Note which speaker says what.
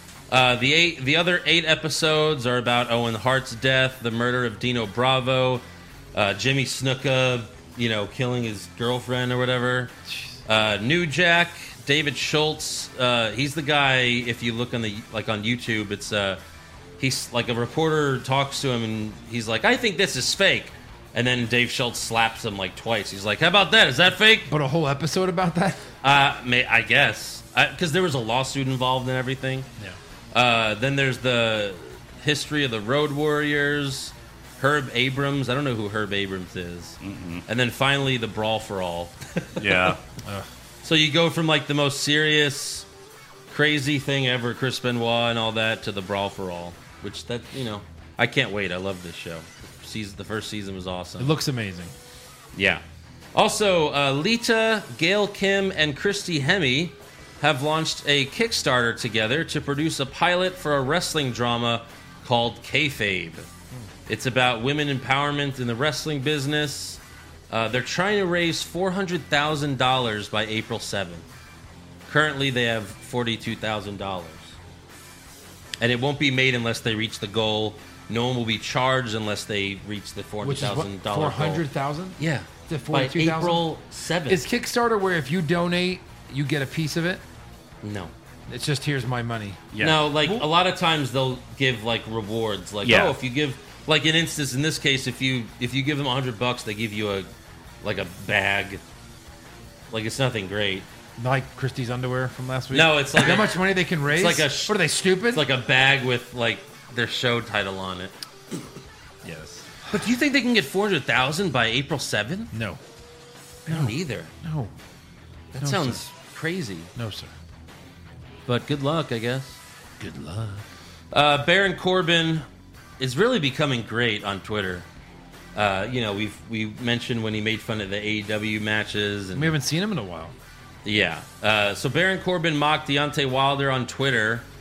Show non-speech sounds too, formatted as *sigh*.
Speaker 1: Uh, the eight, the other eight episodes are about Owen Hart's death, the murder of Dino Bravo, uh, Jimmy Snuka, you know, killing his girlfriend or whatever. Uh, New Jack, David Schultz. Uh, he's the guy. If you look on the like on YouTube, it's uh, he's like a reporter talks to him and he's like, "I think this is fake," and then Dave Schultz slaps him like twice. He's like, "How about that? Is that fake?"
Speaker 2: But a whole episode about that?
Speaker 1: Uh, may, I guess because there was a lawsuit involved and everything.
Speaker 2: Yeah.
Speaker 1: Uh, then there's the history of the Road Warriors, Herb Abrams. I don't know who Herb Abrams is. And then finally, the Brawl for All.
Speaker 3: Yeah.
Speaker 1: so you go from like the most serious, crazy thing ever, Chris Benoit and all that, to the Brawl for All, which that, you know, I can't wait. I love this show. Season, the first season was awesome.
Speaker 2: It looks amazing.
Speaker 1: Yeah. Also, uh, Lita, Gail Kim, and Christy Hemme have launched a Kickstarter together to produce a pilot for a wrestling drama called Kayfabe. It's about women empowerment in the wrestling business. Uh, they're trying to raise four hundred thousand dollars by April seventh. Currently, they have forty-two thousand dollars, and it won't be made unless they reach the goal. No one will be charged unless they reach the four hundred
Speaker 2: Which is
Speaker 1: thousand
Speaker 2: what?
Speaker 1: dollar goal.
Speaker 2: 400,000?
Speaker 1: Yeah.
Speaker 2: To
Speaker 1: By
Speaker 2: 42,000?
Speaker 1: April 7th.
Speaker 2: Is Kickstarter where if you donate, you get a piece of it?
Speaker 1: no.
Speaker 2: It's just here's my money.
Speaker 3: Yeah.
Speaker 1: No, like a lot of times they'll give like rewards like
Speaker 3: Yeah.
Speaker 1: oh if you give like an instance in this case if you if you give them 100 bucks they give you a like a bag. Like it's nothing great.
Speaker 2: Like Christie's underwear from last week.
Speaker 1: No, it's like
Speaker 2: how
Speaker 1: a-
Speaker 2: much money they can raise?
Speaker 1: like a sh-
Speaker 2: what are they stupid?
Speaker 1: It's like a bag with like their show title on it.
Speaker 3: *coughs* Yes.
Speaker 1: But do you think they can get 400,000 by April 7th?
Speaker 2: no,
Speaker 1: No, not either.
Speaker 2: no,
Speaker 1: That
Speaker 2: No,
Speaker 1: sounds crazy.
Speaker 2: no, sir.
Speaker 1: But good luck, I guess.
Speaker 2: Good luck.
Speaker 1: Uh, Baron Corbin is really becoming great on Twitter. Uh, you know, we've we mentioned when he made fun of the AEW matches, and
Speaker 2: We haven't seen him in a while.
Speaker 1: yeah. Uh, so Baron Corbin mocked Deontay Wilder on Twitter